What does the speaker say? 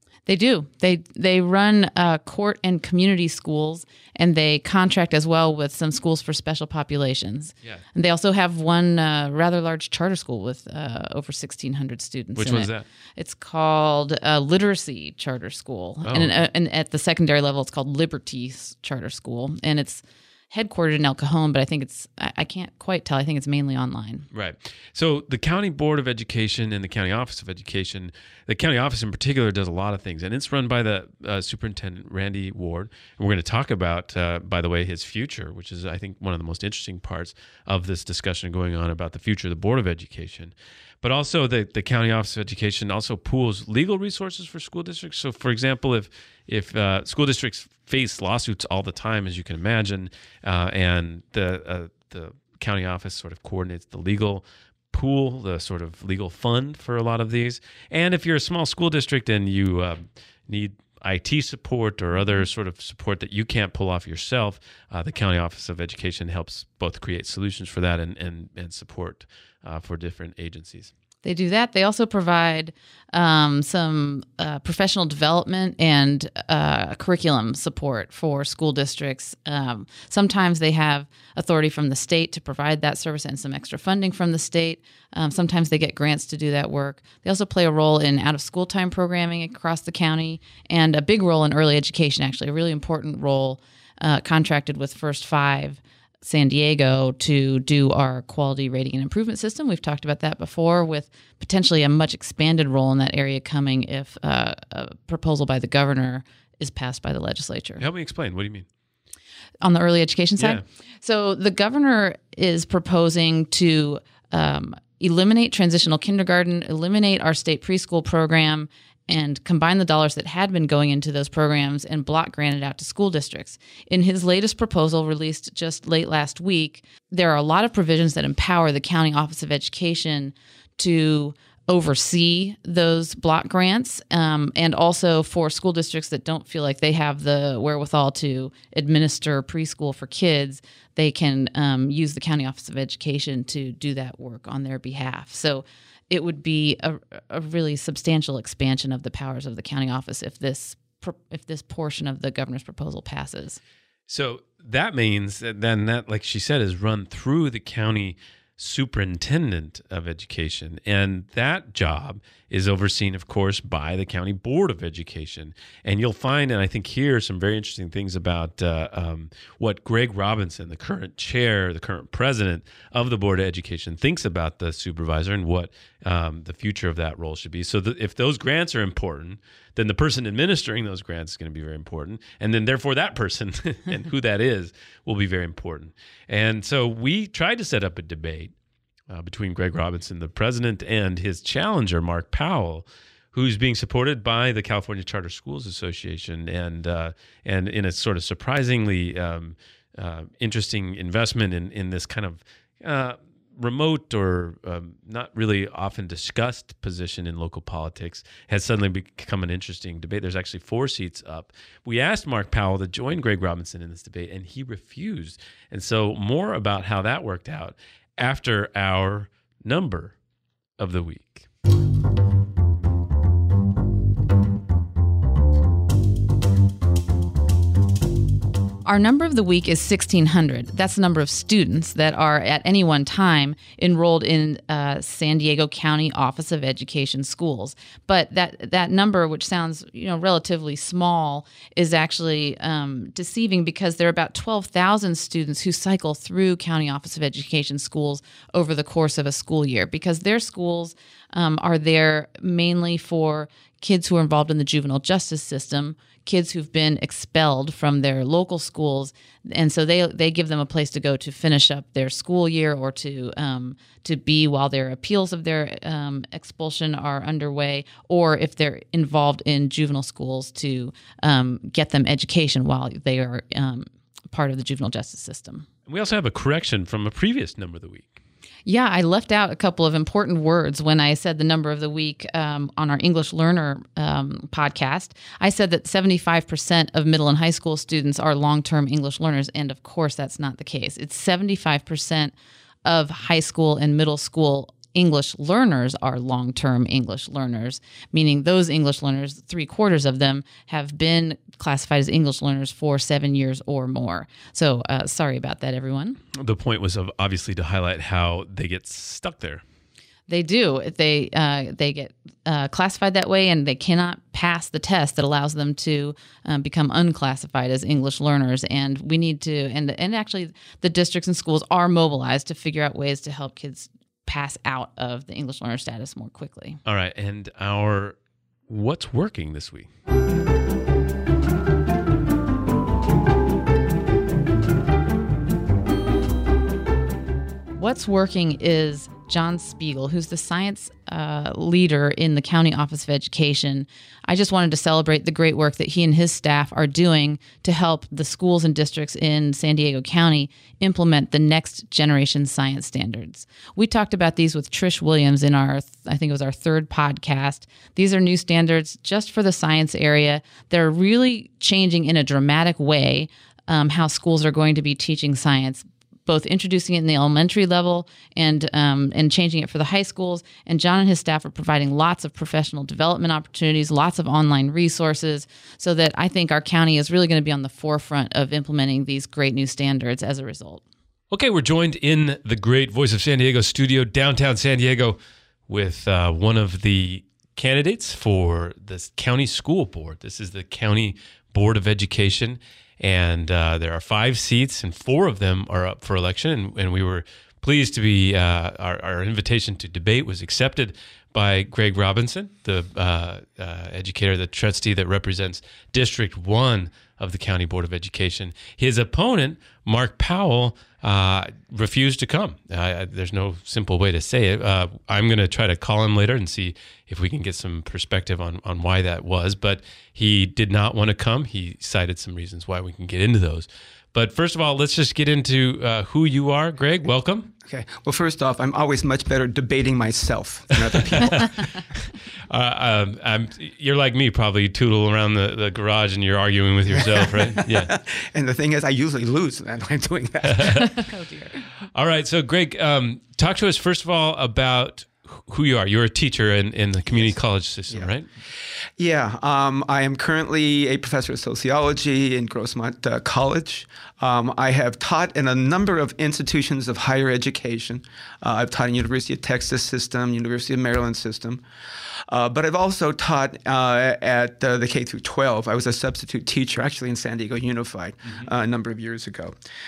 They do. They they run uh, court and community schools, and they contract as well with some schools for special populations. Yeah. And they also have one uh, rather large charter school with uh, over sixteen hundred students. Which one's it. that? It's called uh, Literacy Charter School, Oh. and, uh, and at the secondary level, it's called Liberty Charter School, and it's headquartered in El Cajon. But I think it's I, can't quite tell. I think it's mainly online. Right. So the County Board of Education and the County Office of Education, the county office in particular, does a lot of things, and it's run by the uh, Superintendent Randy Ward. And we're going to talk about, uh, by the way, his future, which is I think one of the most interesting parts of this discussion going on about the future of the Board of Education. But also, the, the County Office of Education also pools legal resources for school districts. So, for example, if if uh, school districts face lawsuits all the time, as you can imagine, uh, and the uh, the county office sort of coordinates the legal pool, the sort of legal fund for a lot of these. And if you're a small school district and you uh, need IT support or other sort of support that you can't pull off yourself, uh, the County Office of Education helps both create solutions for that and and, and support uh, for different agencies. They do that. They also provide um, some uh, professional development and uh, curriculum support for school districts. Um, sometimes they have authority from the state to provide that service and some extra funding from the state. Um, sometimes they get grants to do that work. They also play a role in out of school time programming across the county and a big role in early education, actually, a really important role uh, contracted with First Five San Diego to do our quality rating and improvement system. We've talked about that before, with potentially a much expanded role in that area coming if uh, a proposal by the governor is passed by the legislature. Help me explain. What do you mean? On the early education side? Yeah. So the governor is proposing to um, eliminate transitional kindergarten, eliminate our state preschool program, and combine the dollars that had been going into those programs and block grant it out to school districts. In his latest proposal, released just late last week, there are a lot of provisions that empower the County Office of Education to oversee those block grants um, and also for school districts that don't feel like they have the wherewithal to administer preschool for kids they can um, use the county office of education to do that work on their behalf so it would be a, a really substantial expansion of the powers of the county office if this if this portion of the governor's proposal passes. So that means that then that, like she said, is run through the county superintendent of education. And that job is overseen, of course, by the county board of education. And you'll find, and I think here, some very interesting things about uh, um, what Greg Robinson, the current chair, the current president of the board of education, thinks about the supervisor and what um, the future of that role should be. So if those grants are important, then the person administering those grants is going to be very important. And then, therefore, that person and who that is will be very important. And so we tried to set up a debate uh, between Greg Robinson, the president, and his challenger, Mark Powell, who's being supported by the California Charter Schools Association, and uh, and in a sort of surprisingly um, uh, interesting investment in in this kind of. Uh, remote or um, not really often discussed position in local politics has suddenly become an interesting debate. There's actually four seats up. We asked Mark Powell to join Greg Robinson in this debate, and he refused. And so, more about how that worked out after our number of the week. Our number of the week is 1,600. That's the number of students that are at any one time enrolled in uh, San Diego County Office of Education schools. But that that number, which sounds you know relatively small, is actually um, deceiving because there are about 12,000 students who cycle through County Office of Education schools over the course of a school year because their schools um, are there mainly for kids who are involved in the juvenile justice system, kids who've been expelled from their local schools, and so they they give them a place to go to finish up their school year or to um, to be while their appeals of their um, expulsion are underway, or if they're involved in juvenile schools to um, get them education while they are um, part of the juvenile justice system. We also have a correction from a previous number of the week. Yeah, I left out a couple of important words when I said the number of the week um, on our English Learner um, podcast. I said that 75% of middle and high school students are long term English learners. And of course, that's not the case. It's 75% of high school and middle school English learners are long term English learners, meaning those English learners, three quarters of them, have been classified as English learners for seven years or more. So uh, sorry about that, everyone. The point was obviously to highlight how they get stuck there. They do. They uh, they get uh, classified that way, and they cannot pass the test that allows them to um, become unclassified as English learners. And we need to, and and actually, the districts and schools are mobilized to figure out ways to help kids pass out of the English learner status more quickly. All right, and our what's working this week? What's working is John Spiegel, who's the science uh, leader in the County Office of Education. I just wanted to celebrate the great work that he and his staff are doing to help the schools and districts in San Diego County implement the next generation science standards. We talked about these with Trish Williams in our, I think it was our third podcast. These are new standards just for the science area. They're really changing in a dramatic way um, how schools are going to be teaching science both introducing it in the elementary level and um, and changing it for the high schools. And John and his staff are providing lots of professional development opportunities, lots of online resources, so that I think our county is really going to be on the forefront of implementing these great new standards as a result. Okay, we're joined in the great Voice of San Diego studio, downtown San Diego, with uh, one of the candidates for the county school board. This is the county board of education and uh, there are five seats, and four of them are up for election. And, and we were pleased to be uh, our, our, invitation to debate was accepted by Greg Robinson, the uh, uh educator, the trustee that represents District One of the County Board of Education. His opponent, Mark Powell, uh, refused to come. There's no simple way to say it. Uh, I'm going to try to call him later and see if we can get some perspective on, on why that was. But he did not want to come. He cited some reasons why we can get into those. But first of all, let's just get into uh, who you are, Greg. Welcome. Okay. Well, first off, I'm always much better debating myself than other people. uh, um, you're like me, probably tootle around the, the garage and you're arguing with yourself, right? Yeah. and the thing is, I usually lose when I'm doing that. oh, dear. All right. So, Greg, um, talk to us first of all about who you are. You're a teacher in, in the community yes. college system, yeah. right? Yeah. Um, I am currently a professor of sociology in Grossmont uh, College. Um, I have taught in a number of institutions of higher education. Uh, I've taught in the University of Texas system, University of Maryland system. Uh, but I've also taught uh, at uh, the K through 12. I was a substitute teacher actually in San Diego Unified mm-hmm. Uh, a number of years ago.